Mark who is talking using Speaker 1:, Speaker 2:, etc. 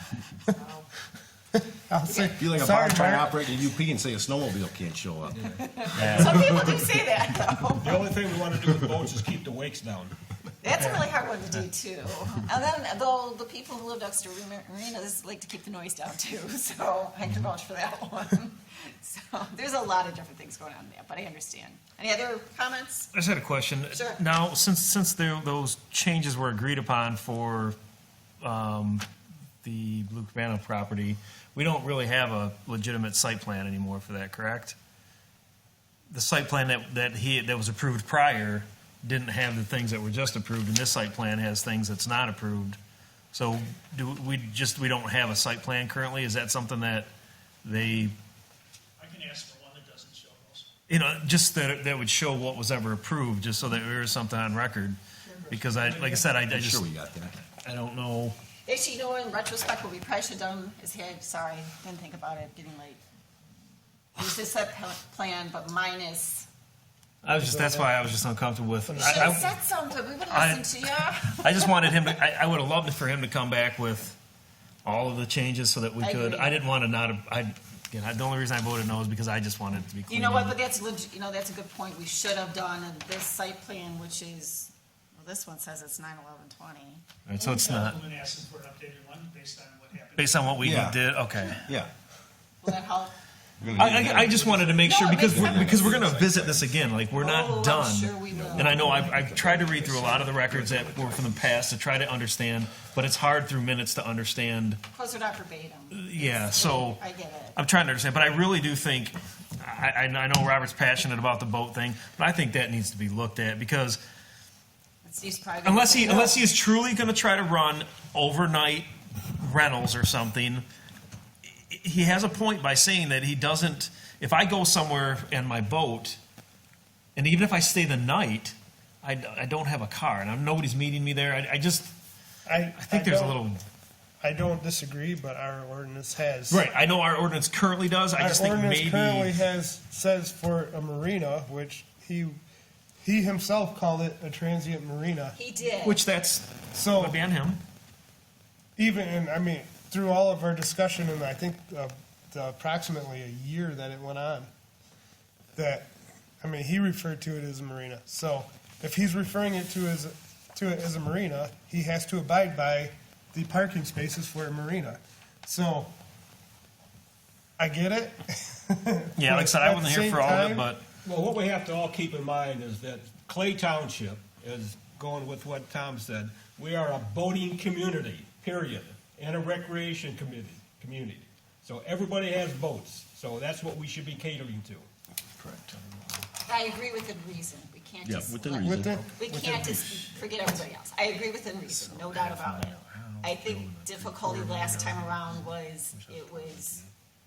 Speaker 1: Yep.
Speaker 2: I'll say,
Speaker 3: Be like a
Speaker 2: sorry,
Speaker 3: box truck
Speaker 2: Mark.
Speaker 3: operator in UP and say a snowmobile can't show up.
Speaker 4: Some people do say that, though.
Speaker 1: The only thing we want to do with boats is keep the wakes down.
Speaker 4: That's a really hard one to do, too. And then, though, the people who live next to Mar- marinas like to keep the noise down, too, so I can vouch for that one. So, there's a lot of different things going on there, but I understand. Any other comments?
Speaker 5: I just had a question.
Speaker 4: Sure.
Speaker 5: Now, since, since there, those changes were agreed upon for, um, the Blue Cabana property, we don't really have a legitimate site plan anymore for that, correct? The site plan that, that he, that was approved prior didn't have the things that were just approved, and this site plan has things that's not approved. So do we just, we don't have a site plan currently? Is that something that they
Speaker 6: I can ask for one that doesn't show those.
Speaker 5: you know, just that, that would show what was ever approved, just so that there was something on record. Because I, like I said, I, I
Speaker 3: I'm sure
Speaker 5: just,
Speaker 3: we got that.
Speaker 5: I don't know.
Speaker 4: Actually, you know, E in retrospect, what we probably should have done is, hey, sorry, didn't think about it, getting late. Use this set pl- plan, but minus,
Speaker 5: I was just, that's why I was just uncomfortable with.
Speaker 4: we
Speaker 5: I-
Speaker 4: should have
Speaker 5: I,
Speaker 4: said something, we would
Speaker 5: I-
Speaker 4: have listened to you.
Speaker 5: I just wanted him to, I, I would have loved for him to come back with all of the changes so that we
Speaker 4: I
Speaker 5: could,
Speaker 4: agree.
Speaker 5: I didn't want to not, I, again, I- the only reason I voted no is because I just wanted it to be clean.
Speaker 4: You know what, but that's legit, you know, that's a good point, we should have done in this site plan, which is, well, this one says it's nine eleven twenty.
Speaker 5: All right, So it's not,
Speaker 6: I'm gonna ask them for an updated one based on what happened.
Speaker 5: based on what we
Speaker 3: Yeah.
Speaker 5: did, okay.
Speaker 3: Yeah.
Speaker 4: Will that help?
Speaker 5: I, I, I just wanted to make
Speaker 4: No,
Speaker 5: sure
Speaker 4: it
Speaker 5: because,
Speaker 4: makes sense.
Speaker 5: because we're gonna visit this again, like, we're
Speaker 4: Oh, I'm
Speaker 5: not done.
Speaker 4: sure we will.
Speaker 5: And I know I've, I've tried to read through a lot of the records that were from the past to try to understand, but it's hard through minutes to understand,
Speaker 4: Close it up verbatim.
Speaker 5: yeah, so.
Speaker 4: I get it.
Speaker 5: I'm trying to understand, but I really do think, I, I I know Robert's passionate about the boat thing, but I think that needs to be looked at because
Speaker 4: It's Steve's private.
Speaker 5: uh, unless he, unless he is truly gonna try to run overnight rentals or something, he has a point by saying that he doesn't. If I go somewhere in my boat, and even if I stay the night, I, I don't have a car, and I'm, nobody's meeting me there. I, I just
Speaker 7: I,
Speaker 5: I think there's a
Speaker 7: don't-
Speaker 5: little
Speaker 7: I don't disagree, but our ordinance has.
Speaker 5: right. I know our ordinance currently does. I
Speaker 7: Our
Speaker 5: just think
Speaker 7: ordinance
Speaker 5: maybe
Speaker 7: currently has, says for a marina, which he, he himself called it a transient marina.
Speaker 4: He did.
Speaker 5: which that's
Speaker 7: So
Speaker 5: would be on him.
Speaker 7: even, and I mean, through all of our discussion and I think uh, the approximately a year that it went on, that, I mean, he referred to it as a marina. So if he's referring it to as, to it as a marina, he has to abide by the parking spaces for a marina. So I get it.
Speaker 5: Yeah, like I said,
Speaker 7: At
Speaker 5: I
Speaker 7: the
Speaker 5: wasn't here
Speaker 7: same
Speaker 5: for all of
Speaker 7: time-
Speaker 5: it, but
Speaker 1: Well, what we have to all keep in mind is that Clay Township is going with what Tom said. We are a boating community, period, and a recreation community, community. So everybody has boats, so that's what we should be catering to.
Speaker 3: Correct.
Speaker 4: I agree within reason, we can't
Speaker 3: Yeah,
Speaker 4: just.
Speaker 3: within
Speaker 4: let-
Speaker 3: reason.
Speaker 7: Within-
Speaker 4: We can't just forget everybody else. I agree within reason, no doubt about it. I think difficulty last time around was, it was,